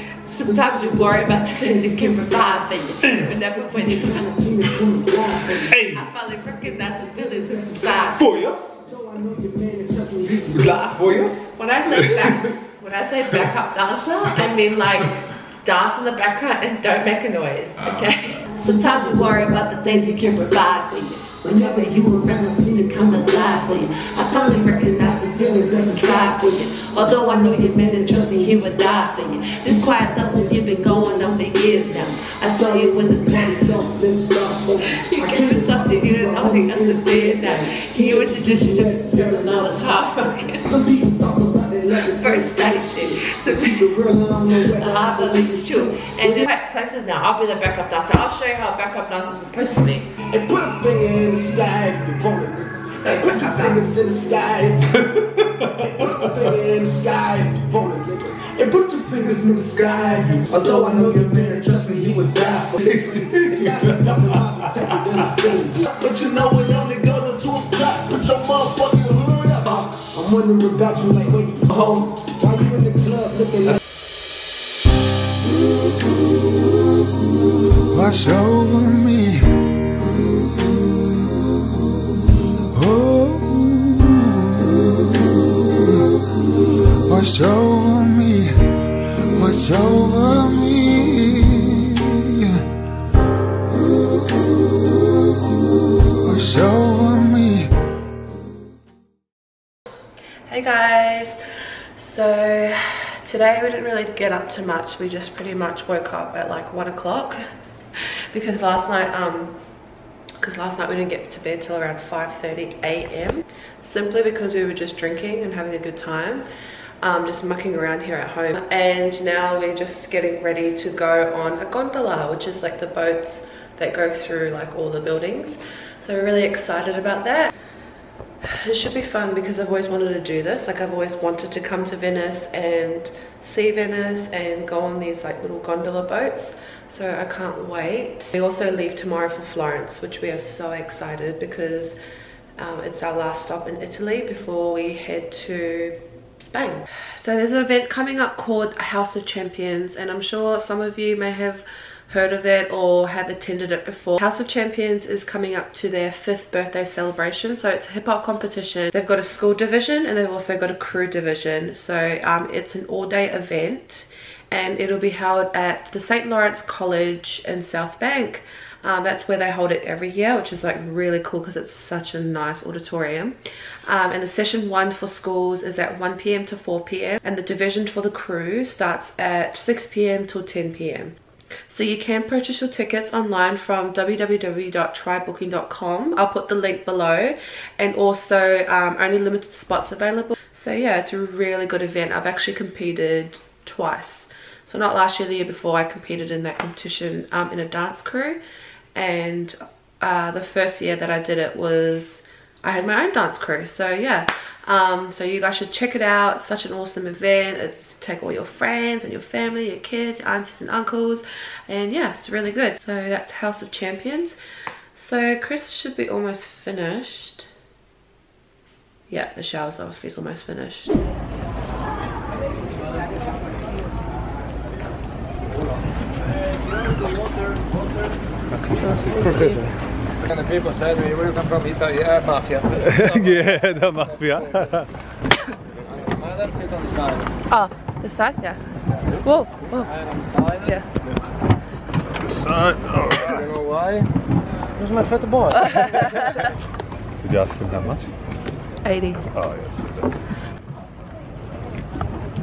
Sometimes you worry about the things it can provide for you. But never when you Hey, I finally recognize the feelings inside. for you. For you. When I say back, when I say backup dancer, I mean like dance in the background and don't make a noise. Ah, okay. Sometimes you worry about the things you can provide for you. Whenever you remember to come alive for you. I finally recognize the feelings for you. Although I know you meant it, trust me, he would die for you. This quiet love that you've been going on for years now. I saw you when this body soft lips soft. You gave it something you didn't know the understand now. He introduced you to this feeling all the time. Okay. First sight shit. I believe it's true. And in fact, places now, I'll be the backup dancer. I'll show you how a backup dancer is supposed to be. And put a finger in the sky if you want it. And put your fingers in the sky. fingers in the sky. Although I know your man, trust me, he would die for this. But you know it only goes into a clap. Put your motherfucking hood up. I'm wondering about you like where you from. Why you in the club looking like Wash over me. Oh, wash over. Over me. Wash over me. Hey guys, so today we didn't really get up to much. We just pretty much woke up at like one o'clock because last night, um, because last night we didn't get to bed till around 5:30 a.m. Simply because we were just drinking and having a good time, um, just mucking around here at home. And now we're just getting ready to go on a gondola, which is like the boats that go through like all the buildings. So we're really excited about that it should be fun because I've always wanted to do this. Like I've always wanted to come to Venice and see Venice and go on these like little gondola boats. So I can't wait. We also leave tomorrow for Florence, which we are so excited because um, it's our last stop in Italy before we head to Spain. So there's an event coming up called House of Champions and I'm sure some of you may have heard of it or have attended it before. House of Champions is coming up to their fifth birthday celebration. So it's a hip hop competition. They've got a school division and they've also got a crew division. So um, it's an all day event and it'll be held at the St. Laurence College in South Bank. Um, that's where they hold it every year, which is like really cool because it's such a nice auditorium. Um, and the session one for schools is at 1 p.m. to 4 p.m. and the division for the crew starts at 6 p.m. till 10 p.m. So you can purchase your tickets online from www.trybooking.com. I'll put the link below and also um, only limited spots available. So yeah, it's a really good event. I've actually competed twice. So not last year, the year before, I competed in that competition um, in a dance crew. And uh, the first year that I did it was, I had my own dance crew. So yeah, um, so you guys should check it out. It's such an awesome event. It's take all your friends and your family, your kids, your aunties and uncles. And yeah, it's really good. So that's House of Champions. So Chris should be almost finished. Yeah, the shower's off. He's almost finished. And the people said me, where you come from? Italy, uh, mafia. yeah, the mafia. Madam, sit on the side. Oh, this side? Yeah. Whoa, whoa. And on the side. Yeah. Son, oh. I don't know why. Where's my fat boy? Did you ask him how much? 80. Oh, yes, it does.